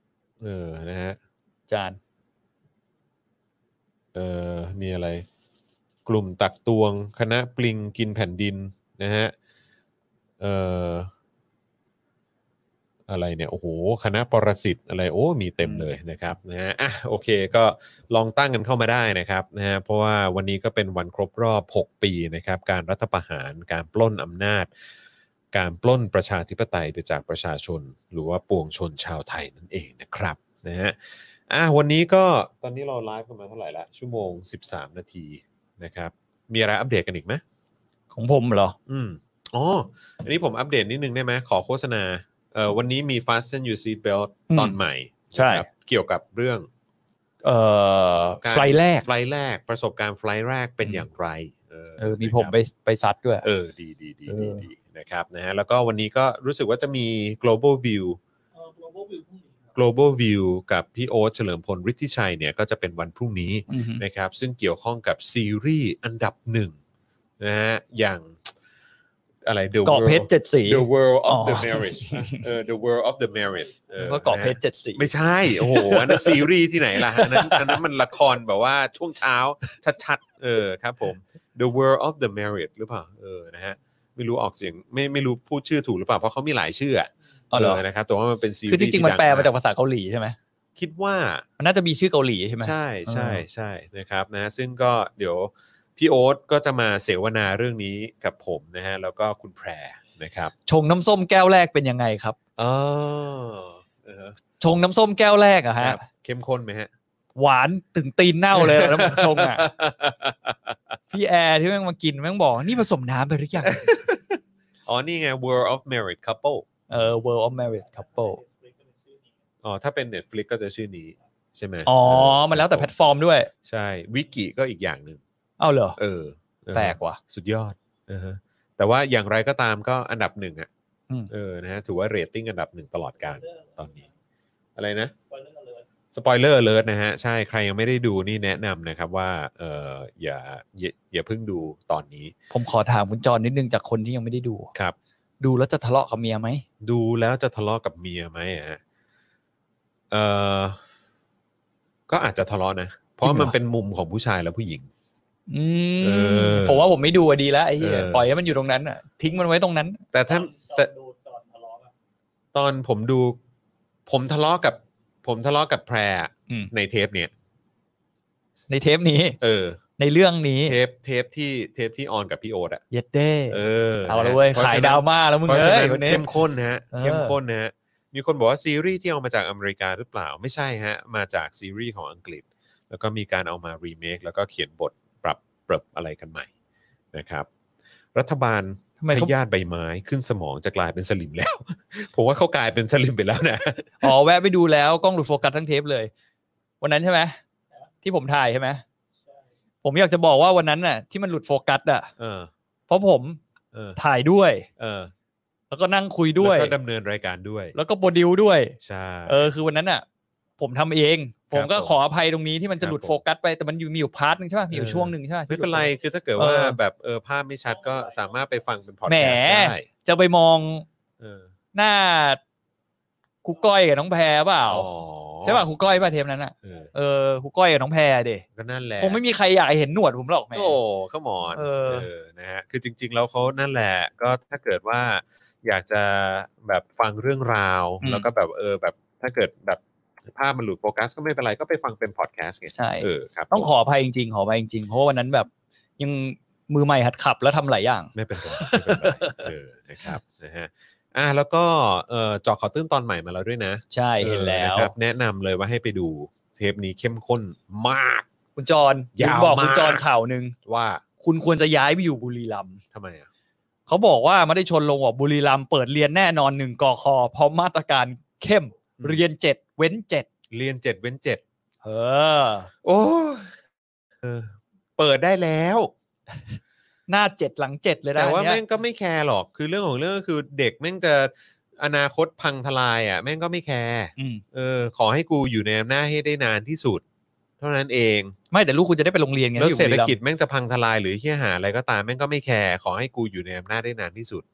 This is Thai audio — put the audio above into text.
เออ นะฮะ จาน เออมีอะไร กลุ่มตักตวง คณะปลิงกินแผ่นดิน นะฮะ เอ่อ อะไรเนี่ย โอ้โห คณะปรสิตอะไร โอ้ มีเต็มเลยนะครับ นะฮะ อ่ะ โอเค ก็ลองตั้งกันเข้ามาได้นะครับ นะฮะ เพราะว่าวันนี้ก็เป็นวันครบรอบ 6 ปีนะครับ การรัฐประหาร การปล้นอำนาจ การปล้นประชาธิปไตยไปจากประชาชน หรือว่าปวงชนชาวไทยนั่นเองนะครับนะฮะอ่ะวันนี้ก็ตอนนี้เราไลฟ์กันมาเท่าไหร่ละชั่วโมง 13 นาทีนะครับ มีอะไรอัปเดตกันอีกไหม ของผมเหรอ อืมอ๋ออันนี้ผมอัปเดตนิดนึงได้ไหมขอโฆษณาเอ่อวันนี้มี Fasten Your Seat Belt ตอน อืม ใหม่ ใช่ นะครับเกี่ยวกับเรื่อง เอ่อ การ ไฟล์แรก ไฟล์แรกประสบการณ์ไฟล์แรกเป็นอย่างไร เออมีผมไปไปซัดด้วย เออดีดีดีดี เออ ดีนะครับนะฮะแล้วก็วันนี้ก็รู้สึกว่าจะมี global view เออ global view พรุ่งนี้ครับ global view กับพี่โอ๊ตเฉลิมพลฤทธิชัยเนี่ยก็จะเป็นวันพรุ่งนี้ อือฮึ นะครับ ซึ่งเกี่ยวข้องกับซีรีส์อันดับหนึ่งนะฮะอย่างอะไร The เกาะเพชร World- เจ็ดสี The world อ๋ of อ the marriage เออ The world of the marriage ออ แล้วก็เกาะเพชร นฮ เจ็ดสี ไม่ใช่ โอ้โห อันนั้นซีรีส์ที่ไหนล่ะ อันนั้นอันนั้นมันละครแบบว่าช่วงเช้า ชัดๆ เออครับผม The world of the married หรือเปล่า เออนะฮะ ไม่รู้ออกเสียง ไม่ไม่รู้พูดชื่อถูกหรือเปล่า เพราะเขามีหลายชื่ออะ อ๋อเหรอ นะครับแต่ว่ามันเป็นซีรีส์ คือจริงๆ มัน ที่ดั แปลมาจากภาษาเกาหลีใช่ไหม คิดว่า มันน่าจะมีชื่อเกาหลีใช่ไหม ใช่ใช่ เออ ใช่นะครับนะซึ่งก็เดี๋ยวพี่โอ๊ตก็จะมาเสวนาเรื่องนี้กับผมนะฮะ แล้วก็คุณแพรนะครับ ชงน้ำส้มแก้วแรกเป็นยังไงครับ อ๋อเออ ชงน้ำส้มแก้วแรกอะฮะ ครับเข้มข้นไหมฮะ หวานถึงตีนเน่าเลย แล้วผมชงอะ พี่แอร์ที่แม่งมากินแม่งบอก นี่ผสมน้ำไปหรือยัง อ๋อ นี่ไง World of Married Couple เออ world of marriage couple อ๋อ ถ้าเป็น Netflix ก็จะชื่อนี้ ใช่ไหม อ๋อ เ มันแล้วแต่แพลตฟอร์มด้วย ใช่ วิกิก็อีกอย่างหนึ่ง เอ้าเหรอ เออเออ แปลกว่ะ สุดยอดนะฮะแต่ว่าอย่างไรก็ตามก็อันดับหนึ่งอ่ะ อืม เออนะฮะถือว่าเรตติ้งอันดับหนึ่งตลอดการ ตอนนี้ อะไรนะ สปอยเลอร์เลย สปอยเลอร์เลิศนะฮะ ใช่ใครยังไม่ได้ดูนี่แนะนำนะครับว่าเอออย่าอย่าอย่าเพิ่งดูตอนนี้ ผมขอถามคุณจอห์นนิดนึงจากคนที่ยังไม่ได้ดู ครับ ดูแล้วจะทะเลาะกับเมียไหม ดูแล้วจะทะเลาะกับเมียไหมอะฮะ เออก็อาจจะทะเลาะนะ เพราะ จริงเหรอ มันเป็นมุมของผู้ชายและผู้หญิง อื เอ ม อ ผมว่าผมไม่ดูอะดีแล้วไอ้เหี้ย เออ ปล่อยให้มันอยู่ตรงนั้นอะทิ้งมันไว้ตรงนั้น แต่ถ้าแต่ ดูตอนทะเลาะอะ ตอนผมดู ผมทะเลาะกับ ผมทะเลาะกับแพร อืม ในเทปเนี่ย ในเทปนี้ เออ ในเรื่องนี้ เทปเทปที่เทปที่ออนกับพี่โอ๊ตอะ เย็ดเด้ เออ เอาละเว้ย พระฉะ ขาย นั้น ดราม่าแล้วมึง เพราะฉะนั้เอ้ยน วันนี้ เข้มข้นนะฮะ เออ เข้มข้นนะฮะมีคนบอกว่าซีรีส์ที่เอามาจากอเมริกาหรือเปล่าไม่ใช่ฮะ มาจากซีรีส์ของอังกฤษ แล้วก็มีการเอามารีเมคแล้วก็เขียนบทปรับปรับอะไรกันใหม่นะครับ รัฐบาล ทำไม พ เขา ยาธิใบไม้ขึ้นสมองจะกลายเป็นสลิมแล้ว ผมว่าเขากลายเป็นสลิมไปแล้วนะ อ๋อแวะไปดูแล้วกล้องหลุดโฟกัสทั้งเทปเลย วันนั้นใช่ไหมที่ผมถ่ายใช่ไหม ใช่ ผมอยากจะบอกว่าวันนั้นน่ะ ที่มันหลุดโฟกัสอ่ะ เออ เพราะผม เออ ถ่ายด้วย เออ แล้วก็นั่งคุยด้วย แล้ก็ดำเนินรายการด้วย แล้วก็โปรดิวด้วย ใช่ เออคือวันนั้นอ่ะ ผมทำเอง ผมก็ ผม ขออภัยตรงนี้ที่มันจะหลุด ครับผม โฟกัสไปแต่มันอยู่มีอยู่พาร์ทหนึ่งใช่ป่ะมีอยู่ เออ ช่วงหนึ่งใช่ป่ะที่ ไม่เป็นไร หลุดโฟกั คือถ้าเกิดว่า เออ แบบเออภาพไม่ชัดก็สามารถไปฟังเป็นพอด แหม แคสต์ได้ สจะไปมอง เออ หน้าครูก้อยกับน้องแพรเปล่า อ๋อ ใช่ป่ะครูก้อยป่ะเทมนั้นอ่ะ เออ เออครูก้อยกับน้องแพรเด ก็นั่นแหละ คงไม่มีใครอยากเห็นหนวดผมหรอกแหม โอ้ขมอน เออ นะฮะคือจริง ๆ แล้วเขานั่นแหละ ก็ถ้าเกิดว่าอยากจะแบบฟังเรื่องราว แล้วก็แบบเออแบบถ้าเกิดแบบภาพมันหลุดโฟกัสก็ไม่เป็นไรก็ไปฟังเป็นพอดแคสต์ไง ใช่ เออครับ ต้องข ผม ออภัยจริงๆ ขออภัยจริงๆ เพราะว่าวันนั้นแบบยังมือใหม่หัดขับแล้วทำหลายอย่าง ไม่เป็นไรไม่เป็นไรเออนะครับนะฮะอ่ะแล้วก็เออเจอข่าวตื้นตอนใหม่มาแล้วด้วยนะ ใช่เห็นแล้ ออ ว นะครับแนะนำเลยว่าให้ไปดูเทปนี้เข้มข้นมาก คุณจร ยาว ผมบอกคุณ มาก จรข่าวหนึ่ง ว่า คุณควรจะย้ายไปอยู่บุรีรัมย์ ทำไมอ่ะ เขาบอกว่าไม่ได้ชนลงว่าบุรีรัมย์เปิดเรียนแน่นอนหนึ่งกอคอพร้อมมาตรการเข้มเรียนเจ็ดเว้นเจ็ด เรียนเจ็ดเว้นเจ็ด เออ โอ้เออเปิดได้แล้ว หน้าเจ็ดหลังเจ็ดเลยนะ แต่ว่า อันเนี้ แม่ ย งก็ไม่แคร์หรอก คือเรื่องของเรื่องก็คือเด็กแม่งจะอนาคตพังทลายอ่ะ แม่งก็ไม่แคร์ อืม เออ ขอให้กูอยู่ในอำนาจให้ได้นานที่สุด เท่านั้นเอง ไม่แต่ลูกคุณจะได้ไปโรงเรียนไง แล้ว ที่อยู่ เศรษฐ บุมย์ กิจแม่งจะพังทลายหรือเฮี้ยหาอะไรก็ตามแม่งก็ไม่แคร์ขอให้กูอยู่ในอำนาจได้นานที่สุด